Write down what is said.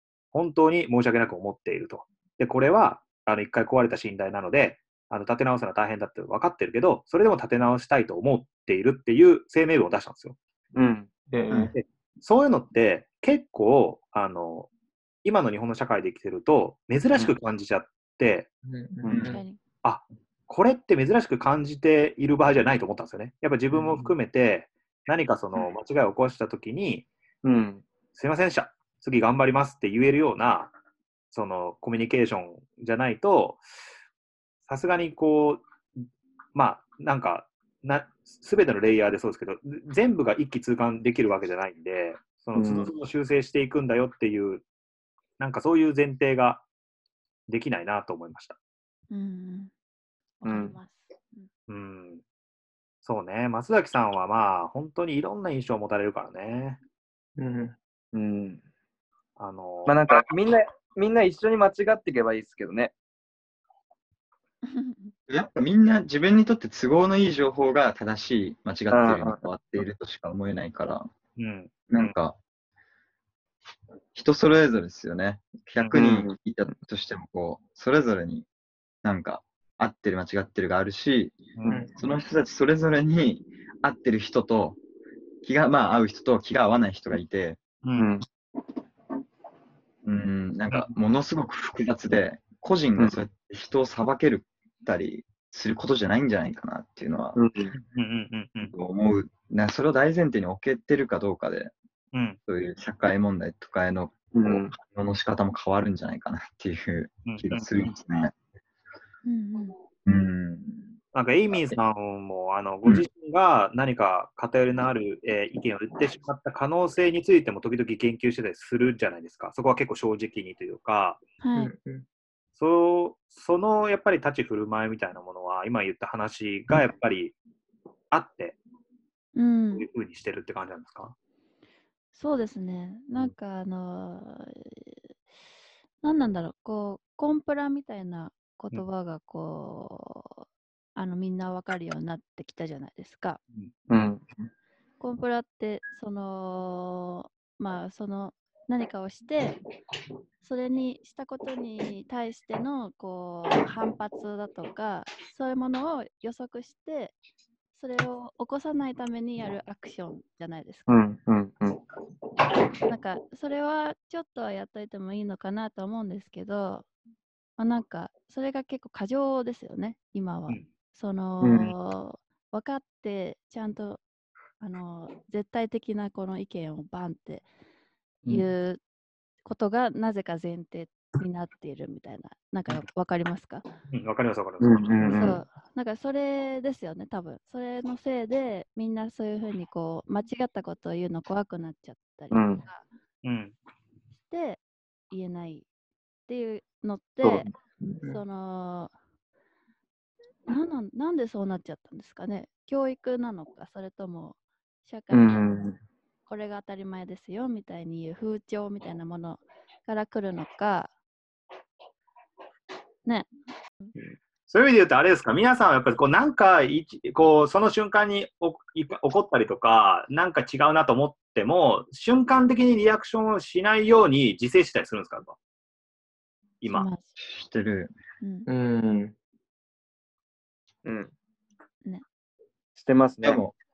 本当に申し訳なく思っていると。で、これは、あの、一回壊れた信頼なので、あの、立て直すのは大変だって分かってるけど、それでも立て直したいと思っているっていう声明文を出したんですよ。うん、えーそういうのって結構、あの、今の日本の社会で生きてると珍しく感じちゃって、うん確かに。これって珍しく感じている場合じゃないと思ったんですよね。やっぱ自分も含めて、何かその間違いを起こしたときに、うん、すいませんでした、次頑張りますって言えるような、そのコミュニケーションじゃないと、さすがにこう、まあ、なんか、な、すべてのレイヤーでそうですけど、全部が一気通貫できるわけじゃないんで、その、うんその都度修正していくんだよっていう、なんかそういう前提ができないなと思いました。うん。わかります。うん。そうね。松崎さんはまあ、本当にいろんな印象を持たれるからね。うん。うん。あの、まあなんか、みんな、みんな一緒に間違っていけばいいですけどね。やっぱみんな自分にとって都合のいい情報が正しい、間違っているに変わっているとしか思えないから、うん。なんか、人それぞれですよね。100人いたとしても、こう、それぞれになんか、合ってる間違ってるがあるし、うん。その人たちそれぞれに合ってる人と、気が、まあ合う人と気が合わない人がいて、う。うんん。うん、なんか、ものすごく複雑で、個人がそうやって人を裁けるたりすることじゃないんじゃないかなっていうのはうん。うん。うん。うん。思う。なそれを大前提に置けてるかどうかで、うん。そういう社会問題とかへのうん。反応の仕方も変わるんじゃないかなっていううん。気がするんですね。うんうん。なんか、エイミーさんも、あの、ご自身が何か偏りのある、えー意見を言ってしまった可能性についても時々言及してたりするじゃないですか。そこは結構正直にというか、うん。はい。そう、そのやっぱり立ち振る舞いみたいなものは、今言った話がやっぱりあって、うんそういうふうにしてるって感じなんですか？そうですね。なんかあのー、何なんだろう、こう、コンプラみたいな言葉がこう、あの、みんなわかるようになってきたじゃないですか。うん。コンプラって、その、まあ、その、何かをして、それにしたことに対しての、こう、反発だとか、そういうものを予測して、それを起こさないためにやるアクションじゃないですか。うん。うん。うん。なんか、それはちょっとはやっといてもいいのかなと思うんですけど、まあ、なんか、それが結構過剰ですよね、今は。うんその、分かって、ちゃんと、あの、絶対的なこの意見をバンっていうことが、なぜか前提になっているみたいな、なんか分かりますか、うん、わかりますわかりうます。ん。うん。そう。なんかそれですよね、多分。それのせいで、みんなそういうふうにこう、間違ったことを言うの怖くなっちゃったりとか、うんうん。して言えないっていうのって、そう。そのなんなんなんでそうなっちゃったんですかね？教育なのかそれとも社会うのん。これが当たり前ですよみたいに言う風潮みたいなものから来るのか？ね。そういう意味で言うと、あれですか、皆さんはやっぱりこうなんかいちこうその瞬間に起こったりとか、なんか違うなと思っても、瞬間的にリアクションをしないように自制したりするんですか、今。してる。うんうん。うん。ね。してますね。でも、